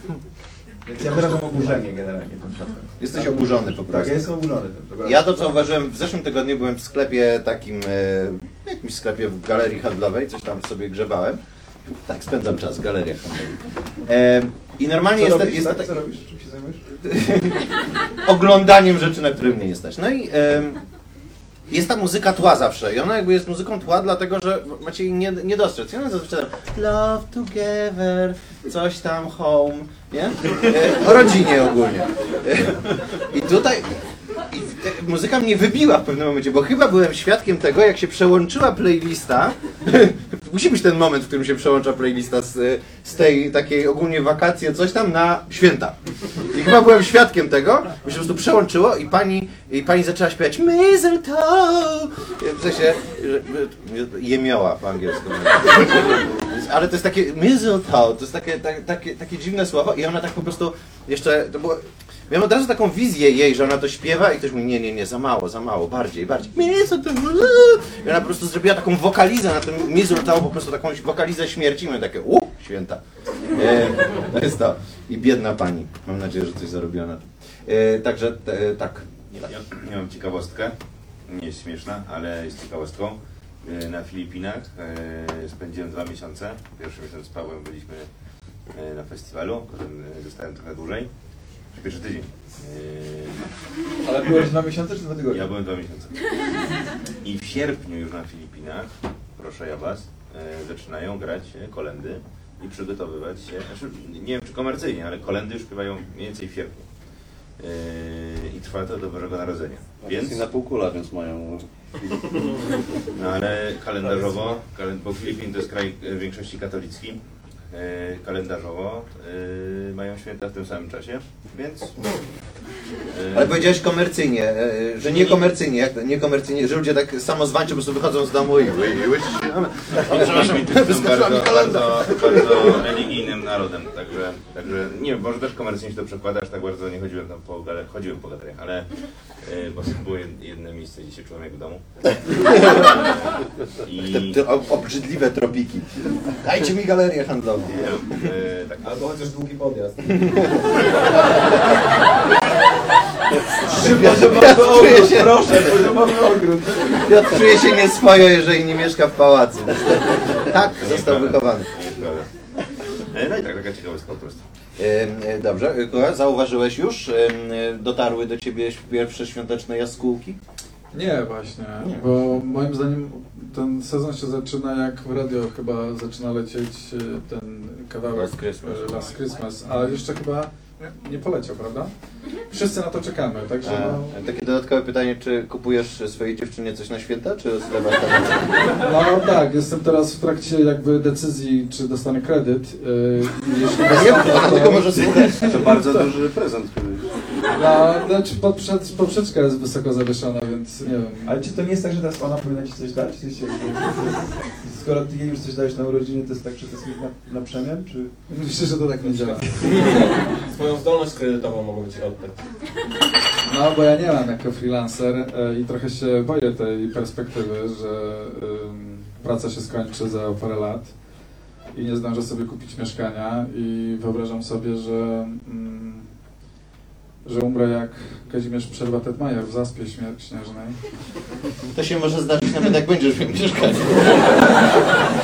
Więc ja wyrażam oburzenie generalnie tym. Jesteś oburzony po Tak, prostu. ja jestem oburzony tym. dobra. Ja to zauważyłem, w zeszłym tygodniu byłem w sklepie takim, e, jakimś sklepie w galerii handlowej, coś tam sobie grzebałem. Tak, spędzam czas w galeriach handlowych. E, I normalnie Co jest, robisz, jest tak? Co robisz? Czym się zajmujesz? oglądaniem rzeczy, na które mnie nie stać. No i em, jest ta muzyka tła zawsze i ona jakby jest muzyką tła, dlatego że macie jej nie, nie dostrzec. I ona zazwyczaj love together, coś tam home, nie? E, O rodzinie ogólnie. E, I tutaj i te- muzyka mnie wybiła w pewnym momencie, bo chyba byłem świadkiem tego, jak się przełączyła playlista. Musi być ten moment, w którym się przełącza playlista z, z tej takiej ogólnie wakacje, coś tam na święta. I chyba byłem świadkiem tego, bo się po prostu przełączyło i pani, i pani zaczęła śpiewać Mistletoe! W sensie, że, jemioła po angielsku. Ale to jest takie mistletoe, to jest takie, tak, takie, takie dziwne słowo i ona tak po prostu jeszcze, to było, miałem od razu taką wizję jej, że ona to śpiewa i ktoś mówi, nie, nie, nie, za mało, za mało, bardziej, bardziej. Mistletoe! I ona po prostu zrobiła taką wokalizę na tym mistletoe, po prostu taką wokalizę śmierci my takie, u, święta. E, to jest to. I biedna pani. Mam nadzieję, że coś zarobiła na tym. E, także e, tak. Ja, ja mam ciekawostkę, nie jest śmieszna, ale jest ciekawostką. E, Na Filipinach e, spędziłem dwa miesiące. Pierwszy miesiąc z Pawłem byliśmy e, na festiwalu, potem e, zostałem trochę dłużej. Pierwszy tydzień. E, Ale byłeś dwa miesiące czy dwa tygodnie? Ja byłem dwa miesiące. I w sierpniu już na Filipinach, proszę ja was, e, zaczynają grać e, kolendy i przygotowywać się. Znaczy, nie wiem czy komercyjnie, ale kolendy już śpiewają mniej więcej w sierpniu. E, I trwa to do Bożego Narodzenia. Więc Więc, na półkula, więc mają. no ale kalendarzowo, kalen- bo Filipin to jest kraj e, w większości katolicki, e, kalendarzowo e, mają święta w tym samym czasie, więc... e, Ale powiedziałeś komercyjnie, e, że nie komercyjnie, jak to, nie komercyjnie, że ludzie tak samozwańczy po prostu wychodzą z domu i ły- przepraszam, są bardzo, bardzo, bardzo religijnym narodem, także, także nie wiem, może też komercyjnie się to przekłada, aż tak bardzo nie chodziłem tam po galeriach, chodziłem po galeriach, ale bo to było jed- jedno miejsce, gdzie się czułem jak w domu. I Te, te ob- obrzydliwe tropiki. Dajcie mi galerię handlową. Y, tak, Albo chociaż długi podjazd. Ja czuję się, Proszę, poziomowy ogród. ja czuję się nieswojo, jeżeli nie mieszka w pałacu. Tak, został wychowany. E, No i tak, taka ciekawostka po prostu. E, e, Dobrze, e, Kuba, zauważyłeś już, e, e, dotarły do ciebie pierwsze świąteczne jaskółki? Nie, właśnie, bo moim zdaniem ten sezon się zaczyna jak w radio chyba zaczyna lecieć e, ten kawałek Last Christmas. e, Last Christmas, a jeszcze chyba nie poleciał, prawda? Wszyscy na to czekamy, także no, E, Takie dodatkowe pytanie, czy kupujesz swojej dziewczynie coś na święta, czy zlewasz tam? no tak, jestem teraz w trakcie jakby decyzji, czy dostanę kredyt. i jeśli Nie, dostanę, ona tylko może słuchać. To bardzo duży prezent. No, znaczy poprzed, poprzeczka jest wysoko zawieszona, więc nie wiem. Ale czy to nie jest tak, że teraz ona powinna ci coś dać? Coś się, skoro ty jej już coś dajesz na urodziny, to jest tak, że to jest na, na przemian? Czy... Myślę, że to tak nie działa. Swoją zdolność kredytową mogą ci oddać. No, bo ja nie mam jako freelancer e, i trochę się boję tej perspektywy, że praca się skończy za parę lat i nie zdążę sobie kupić mieszkania i wyobrażam sobie, że, mm, że umrę jak Kazimierz Przerwa-Tetmajer w Zaspie Śnieżnej. To się może zdarzyć nawet jak będziesz w mieszkaniu.